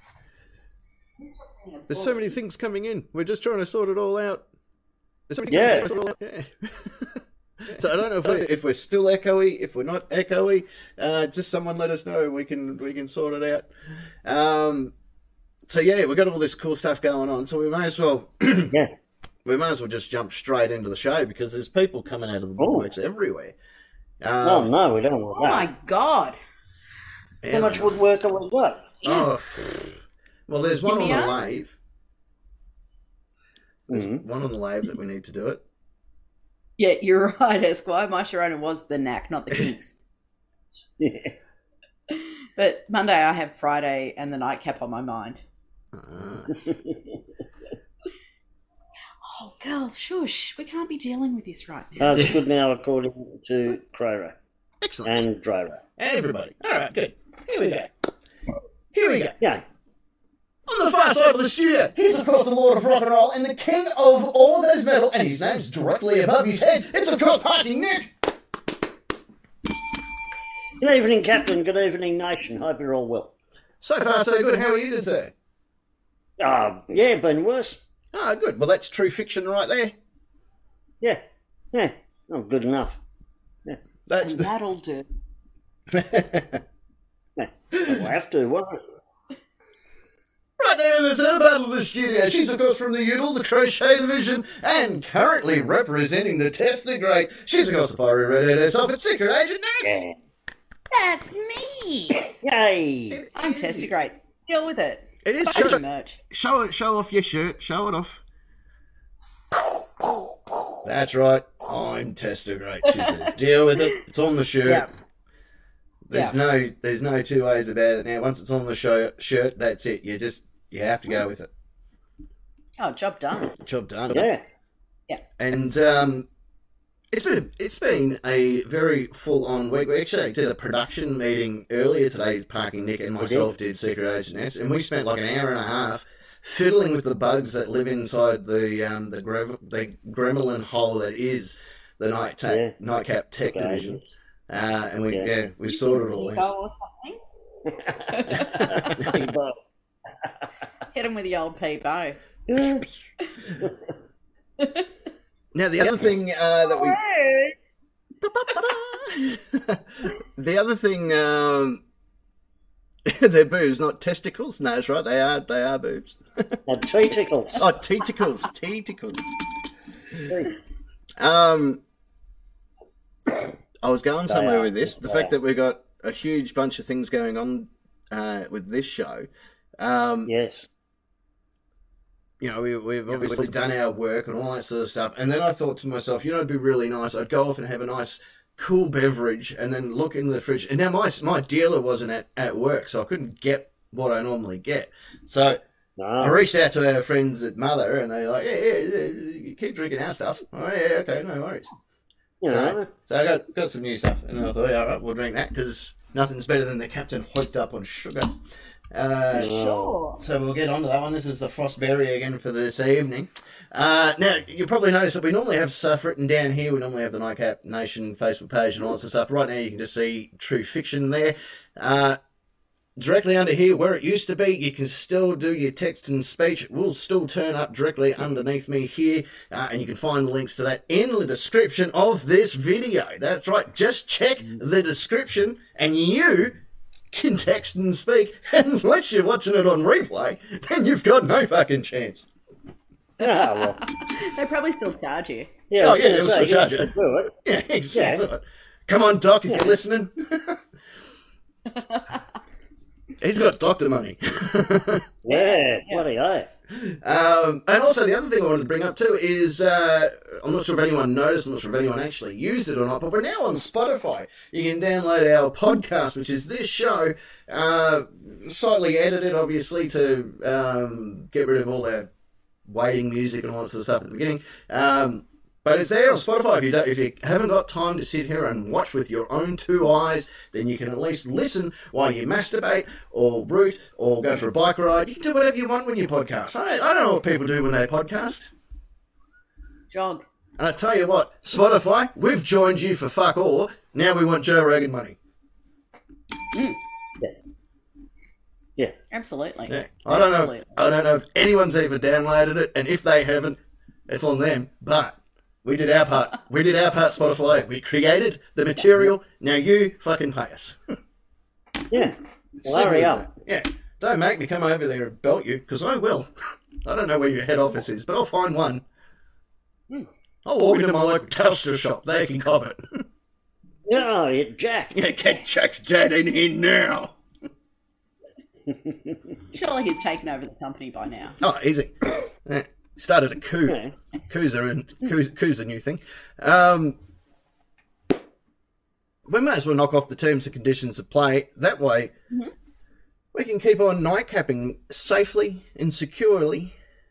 There's so many things coming in. We're just trying to sort it all out. There's so many Yeah. things trying to sort it all out. Yeah. so I don't know if we're, Uh, if we're still echoey, if we're not echoey. Uh, just someone let us know. We can we can sort it out. Um, so yeah, we've got all this cool stuff going on. So we may as well Yeah. we may as well just jump straight into the show because there's people coming out of the woodworks everywhere. Um, Oh, no, we don't Oh want that. my god. How and- much woodwork have we got? Oh, well, there's one on Yeah. the lathe. There's Mhm. one on the lathe that we need to do it. Yeah, you're right, Esquire. My Sharona was the knack, not the kinks. Yeah. but Monday I have Friday and the nightcap on my mind. Ah. Oh, girls, shush. We can't be dealing with this right now. Oh, it's good now, according to Crowra Excellent. and Drora. Everybody. All right, good. Here we go. Here we go. Yeah. On the far side of the studio, he's of course the Lord of Rock and Roll and the King of all that is metal, and his name's directly above his head. It's of course Parking Nick. Good evening, Captain. Good evening, Nation. Hope you're all well. So far, so good. How are you, good sir? Ah, yeah, been worse. Ah, good. Well, that's true fiction right there. Yeah, yeah, not good enough. And That's that'll do. Yeah. We'll have to, won't we? Right there in the centre battle of the studio, she's of course from the Udall, the Crochet Division, and currently representing the Tester Great. She's of course the fiery redhead herself, it's Secret Agent Nurse. Yeah. That's me. Yay! I'm tested great. Deal with it. It is Buy show, some merch. show it, show off your shirt, show it off. That's right. I'm Tester Great. She says, deal with it. It's on the shirt. Yeah. There's Yeah. no, there's no two ways about it. Now, once it's on the show, shirt, that's it. You just, you have to go with it. Oh, job done. Job done. Yeah. And um, it's been it's been a very full on week. We actually did a production meeting earlier today. Parking Nick and myself did Secret Agent S, and we spent like an hour and a half fiddling with the bugs that live inside the um, the, grem- the gremlin hole that is the night ta- Yeah. nightcap tech Okay. division. Uh, and we yeah. Yeah. we sorted it all out. Goal or something. uh, Hit him with the old pea Oh, bow. Now the other thing uh, that we the other thing, um, they're boobs, not testicles. No, that's right. They are. They are boobs. Now, testicles. Oh, testicles, testicles. Um, I was going somewhere are, with this. The they fact are. that we've got a huge bunch of things going on uh, with this show. Um, Yes. you know, we, we've obviously done our work and all that sort of stuff. And then I thought to myself, you know, it'd be really nice. I'd go off and have a nice, cool beverage and then look in the fridge. And now my, my dealer wasn't at, at work, so I couldn't get what I normally get. So I No. reached out to our friends at Mother and they're like, yeah, yeah, yeah keep drinking our stuff. Oh, yeah, okay, no worries. You know. So, so I got, got some new stuff, and I thought, yeah, all right, we'll drink that because nothing's better than the captain hyped up on sugar. Uh, Sure. So we'll get on to that one. This is the Frostberry again for this evening. Uh, now, you probably notice that we normally have stuff written down here. We normally have the NICAP Nation Facebook page and all that sort of stuff. Right now, you can just see True Fiction there. Uh, directly under here, where it used to be, you can still do your text and speech. It will still turn up directly underneath me here. Uh, and you can find the links to that in the description of this video. That's right. Just check the description and you can text and speak, unless you're watching it on replay, then you've got no fucking chance. Ah, well. They probably still charge you. Yeah, Oh, I was yeah, gonna it was say, the you judge. should do it. Yeah, exactly. Come on, Doc, if you're listening. He's got doctor money. Yeah, bloody oath. Um, and also, the other thing I wanted to bring up too is uh, I'm not sure if anyone noticed, I'm not sure if anyone actually used it or not, but we're now on Spotify. You can download our podcast, which is this show, uh, slightly edited, obviously, to um, get rid of all our waiting music and all that sort of stuff at the beginning. Um, but it's there on Spotify. If you don't, if you haven't got time to sit here and watch with your own two eyes, then you can at least listen while you masturbate or root or go for a bike ride. You can do whatever you want when you podcast. I don't, I don't know what people do when they podcast. Jog. And I tell you what, Spotify, we've joined you for fuck all. Now we want Joe Rogan money. Yeah. Absolutely. Yeah. I don't know. Absolutely. I don't know if anyone's even downloaded it, and if they haven't, it's on them. But we did our part. We did our part, Spotify. We created the material. Now you fucking pay us. Yeah. Well, Simple hurry as up. that. Yeah. Don't make me come over there and belt you, because I will. I don't know where your head office is, but I'll find one. Hmm. I'll walk into my local toaster shop. They can cop it. No, you jack. yeah, get Jack's dad in here now. Surely he's taken over the company by now. Oh, easy. Yeah. Started a coup. Yeah. Coups are in. Coups, coups a new thing. Um, we might as well knock off the terms and conditions of play. That way, Mm-hmm. we can keep on nightcapping safely and securely.